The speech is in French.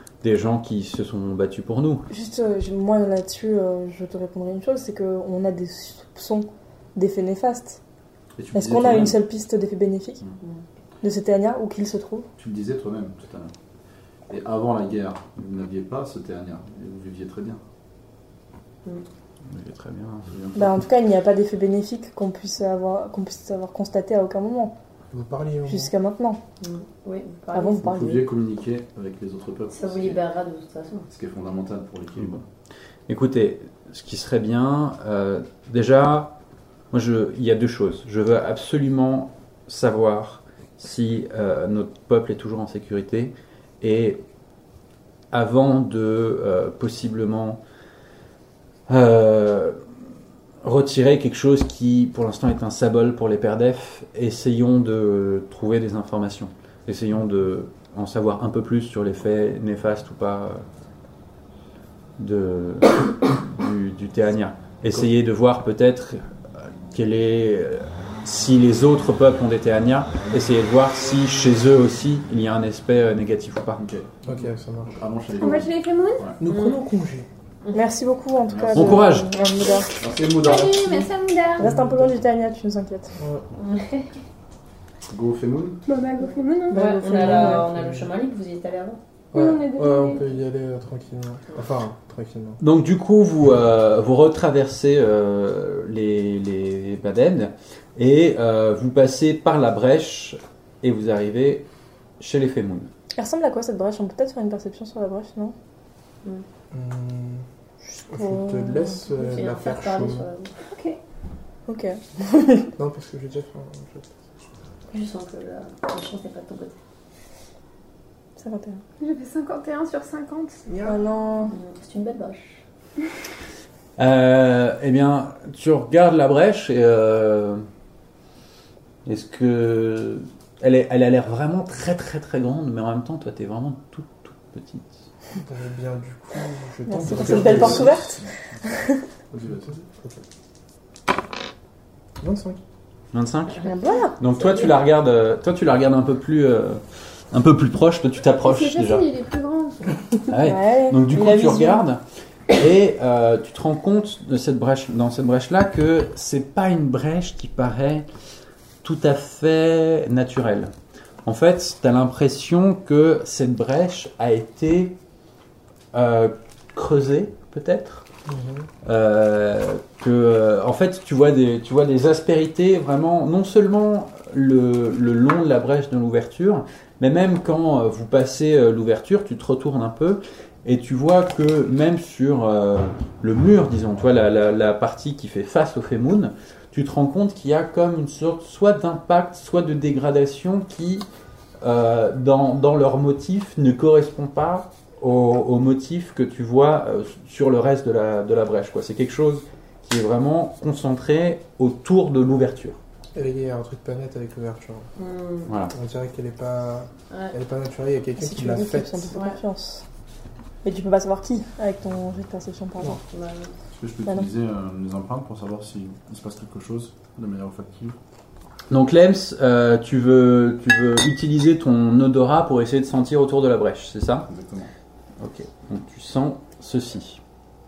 des gens qui se sont battus pour nous. Juste, euh, j'ai- moi là-dessus, euh, je te répondrai une chose c'est qu'on a des soupçons d'effets néfastes. Et tu le Est-ce disais qu'on a toi-même. une seule piste d'effet bénéfique Mm. de ces Théania où qu'il se trouve Tu le disais toi-même tout à l'heure. Et avant la guerre, vous n'aviez pas ce dernier, et vous viviez très bien. Oui, Très bien. Vous aviez un Bah, en tout cas, il n'y a pas d'effet bénéfique qu'on puisse avoir, qu'on puisse avoir constaté à aucun moment. Vous parliez au moins. Jusqu'à maintenant. Mm. Oui, vous parlez. Avant, vous Vous parliez. pouviez communiquer avec les autres peuples. ce Ça bah. vous qui est- libérera de toute façon. Ce qui est fondamental pour Mm. l'équilibre. Écoutez, ce qui serait bien, euh, déjà, moi, je, il y a deux choses. Je veux absolument savoir si euh, notre peuple est toujours en sécurité et avant de euh, possiblement euh, retirer quelque chose qui, pour l'instant, est un symbole pour les perdef, essayons de trouver des informations. Essayons de en savoir un peu plus sur les faits néfastes ou pas euh, de, du, du Théania. Essayez de voir peut-être euh, quel est, euh, si les autres peuples ont des Théania, essayez de voir si chez eux aussi il y a un aspect euh, négatif ou pas. Ok. Ok, ça marche. Donc, allons chez les On va chez les Clémones Nous Mm. prenons congé. Merci beaucoup en tout cas. Bon de- courage. de Moudar. Merci, Moudar. Salut, merci à Moudar. Reste un peu loin du Tania, tu nous inquiètes. Go Femoun. Bon, bah, go Clémones, hein. Ouais, Ouais, vous on, a faites la- bien, on a le chemin libre, vous y êtes allé avant. Oui, on est ouais, on désolé. peut y aller euh, tranquillement. Enfin, tranquillement. Donc du coup, vous, euh, vous retraversez euh, les, les Baden et euh, vous passez par la brèche et vous arrivez chez les Femoun. Elle ressemble à quoi cette brèche On peut peut-être faire une perception sur la brèche, non Hum, Oh. Je te laisse euh, Vous allez la leur faire faire parler chaud. sur la- Ok. Non, parce que j'ai déjà fait un jet. Je sens que la, la chance n'est pas de ton côté. 51. J'ai fait 51 sur 50. Ah non. Mm. C'est une belle vache. Euh, eh bien, tu regardes la brèche et euh, est-ce que elle, est- elle a l'air vraiment très très très grande, mais en même temps, toi, t'es vraiment toute toute petite. Eh bien, du coup, je tente Merci de pour faire cette belle des- porte ouverte. Vas-y, vas-y. 25. 25. Bien, voilà. Donc toi, tu la regardes, euh, toi, tu la regardes un peu plus, euh, un peu plus proche. Toi, tu C'est t'approches facile, déjà. il est plus grand. Ah ouais. Ouais. Donc du Et coup, la tu vision. regardes et euh, tu te rends compte de cette brèche, dans cette brèche-là, que c'est pas une brèche qui paraît tout à fait naturelle. En fait, tu as l'impression que cette brèche a été euh, creusée, peut-être, Mm-hmm. euh, que euh, en fait tu vois des tu vois des aspérités vraiment non seulement le, le long de la brèche de l'ouverture mais même quand euh, vous passez euh, l'ouverture tu te retournes un peu et tu vois que même sur euh, le mur disons tu vois la, la, la partie qui fait face au Femoun tu te rends compte qu'il y a comme une sorte soit d'impact soit de dégradation qui euh, dans, dans leur motif ne correspond pas au, au motif que tu vois euh, sur le reste de la, de la brèche. quoi. C'est quelque chose qui est vraiment concentré autour de l'ouverture. Elle il y a un truc pas net avec l'ouverture. Mm. On dirait qu'elle est pas, Ouais. elle est pas naturelle. Il y a quelqu'un Ah, Si qui tu veux, l'a tu peux faite. te Ouais. confiance. Mais tu peux pas savoir qui avec ton jet de perception par exemple. Bah, Est-ce que je peux Voilà. utiliser euh, les empreintes pour savoir s'il se passe quelque chose de manière olfactive Donc Lems, euh, tu, veux, tu veux utiliser ton odorat pour essayer de sentir autour de la brèche, c'est ça Exactement. Ok. Donc tu sens ceci.